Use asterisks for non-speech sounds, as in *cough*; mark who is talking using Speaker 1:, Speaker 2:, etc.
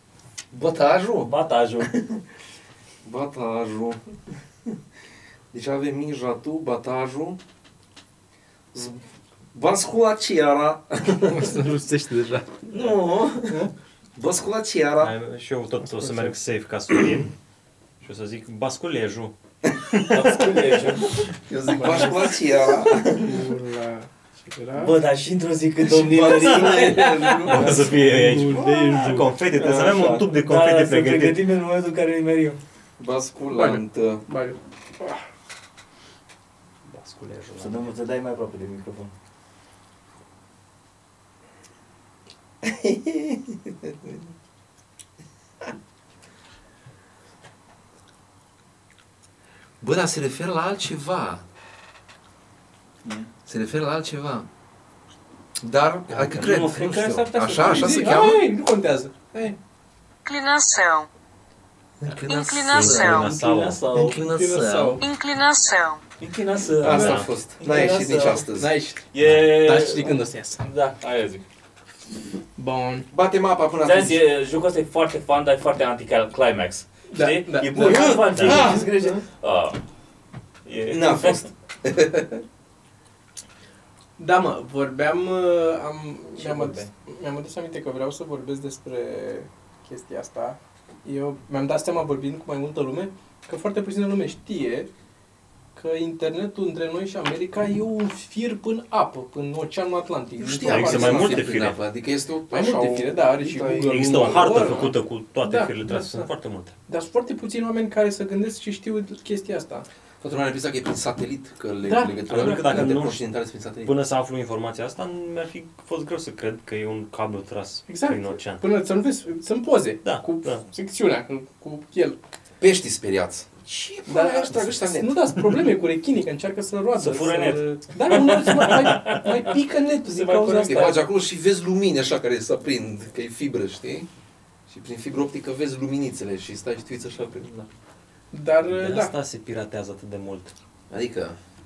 Speaker 1: Bătajul.
Speaker 2: Batajul.
Speaker 1: Batajul. *laughs* Deci avem mijatu, batajul. Z- Basculaciera.
Speaker 3: Să nu rusește deja.
Speaker 1: Nu.
Speaker 2: Da.
Speaker 1: Basculaciera.
Speaker 4: Hai, Și eu tot o să merg safe ca să fim. Și o să zic basculejul.
Speaker 2: Basculejul.
Speaker 1: Eu zic basculaciera.
Speaker 3: Ura. Era.
Speaker 2: Bă, dar și într-o zi când
Speaker 1: Și
Speaker 2: *laughs* domnilor... *laughs*
Speaker 4: O să fie aici.
Speaker 3: Burdeju.
Speaker 4: Confete, trebuie să avem un tub de
Speaker 2: Da,
Speaker 4: confete
Speaker 2: să
Speaker 4: pregătit.
Speaker 2: pregătim în momentul în care îi merg eu.
Speaker 1: Basculantă.
Speaker 3: Bagă.
Speaker 4: Basculejul.
Speaker 2: Să nu te dai mai aproape de microfon.
Speaker 1: Bă, dar se referă la altceva. Se referă la altceva. Dar, adică cred,
Speaker 2: Nu,
Speaker 1: nu,
Speaker 2: cred
Speaker 1: cred
Speaker 2: că s-ar
Speaker 1: știu.
Speaker 2: putea să
Speaker 1: Așa, așa se
Speaker 3: Zi,
Speaker 1: cheamă?
Speaker 3: Hai, nu contează. Hai.
Speaker 5: Inclinação, Inclinação.
Speaker 2: Inclina sau...
Speaker 3: Tine
Speaker 1: Inclinação.
Speaker 3: sau.
Speaker 5: inclinação,
Speaker 2: Inclina să...
Speaker 1: Asta a
Speaker 2: Da.
Speaker 1: fost. N-a ieșit nici astăzi.
Speaker 3: N-ai ieșit.
Speaker 2: E...
Speaker 3: Dar știi când o să iasă.
Speaker 2: Da, aia zic.
Speaker 3: Bun.
Speaker 1: Batem apa până
Speaker 2: Ți-am zis,
Speaker 1: atunci.
Speaker 2: e- jocul ăsta e foarte fun, dar e foarte anti-climax.
Speaker 3: Da,
Speaker 2: Știi?
Speaker 3: da,
Speaker 2: e
Speaker 3: da.
Speaker 2: bun, e fun,
Speaker 4: Da.
Speaker 2: da.
Speaker 3: Îți greșe.
Speaker 2: Ah. E...
Speaker 1: N-a fost.
Speaker 3: Da, mă, vorbeam, uh, am,
Speaker 2: Ce
Speaker 3: mi-am, adus,
Speaker 2: vorbeai?
Speaker 3: mi-am adus aminte că vreau să vorbesc despre chestia asta. Eu mi-am dat seama vorbind cu mai multă lume că foarte puțină lume știe că internetul între noi și America e un fir până apă, până Oceanul Atlantic.
Speaker 1: Eu
Speaker 3: Nu
Speaker 1: știam
Speaker 3: știu
Speaker 1: că
Speaker 3: care
Speaker 1: se
Speaker 3: sunt
Speaker 4: există
Speaker 3: astea.
Speaker 4: mai
Speaker 1: afle
Speaker 4: multe
Speaker 1: prin
Speaker 4: fire.
Speaker 1: apă, Adică este o,
Speaker 3: Mai multe fire, da, are și Google.
Speaker 4: Există o
Speaker 3: Google
Speaker 4: hartă
Speaker 3: Earth,
Speaker 4: făcută cu toate
Speaker 3: Da,
Speaker 4: firele
Speaker 3: da,
Speaker 4: trase. Sunt
Speaker 3: da.
Speaker 4: foarte multe.
Speaker 3: Dar sunt foarte puțini oameni care să gândesc și știu chestia asta.
Speaker 1: Toată lumea ne pensat că e prin satelit, că le,
Speaker 3: Da,
Speaker 1: legătura
Speaker 3: adevărat
Speaker 4: că dacă nu-
Speaker 1: intercontinentală este prin satelit.
Speaker 4: Până să aflu informația asta, mi-ar fi fost greu să cred că e un cablu tras
Speaker 3: Exact.
Speaker 4: prin ocean.
Speaker 3: Până să nu vezi, sunt poze
Speaker 4: Da,
Speaker 3: cu
Speaker 4: da.
Speaker 3: secțiunea, cu- cu el.
Speaker 1: Peștii speriați. Ce
Speaker 3: Dar
Speaker 1: până ăștia, ăștia net?
Speaker 3: Da. Nu dați probleme cu rechinii, că încearcă să roadă.
Speaker 4: Să fură net.
Speaker 3: Da, nu, nu, să mai, mai, mai pică netul din
Speaker 2: mai
Speaker 3: cauza
Speaker 2: conecte.
Speaker 1: Te
Speaker 3: asta.
Speaker 1: Păi, faci acolo și vezi lumini așa care se aprind, că e fibră, știi? Și prin fibră optică vezi luminițele și stai și te uiți așa prin... Da.
Speaker 3: Dar,
Speaker 4: De
Speaker 3: da,
Speaker 4: Păi, asta se piratează atât de mult.
Speaker 1: Adică,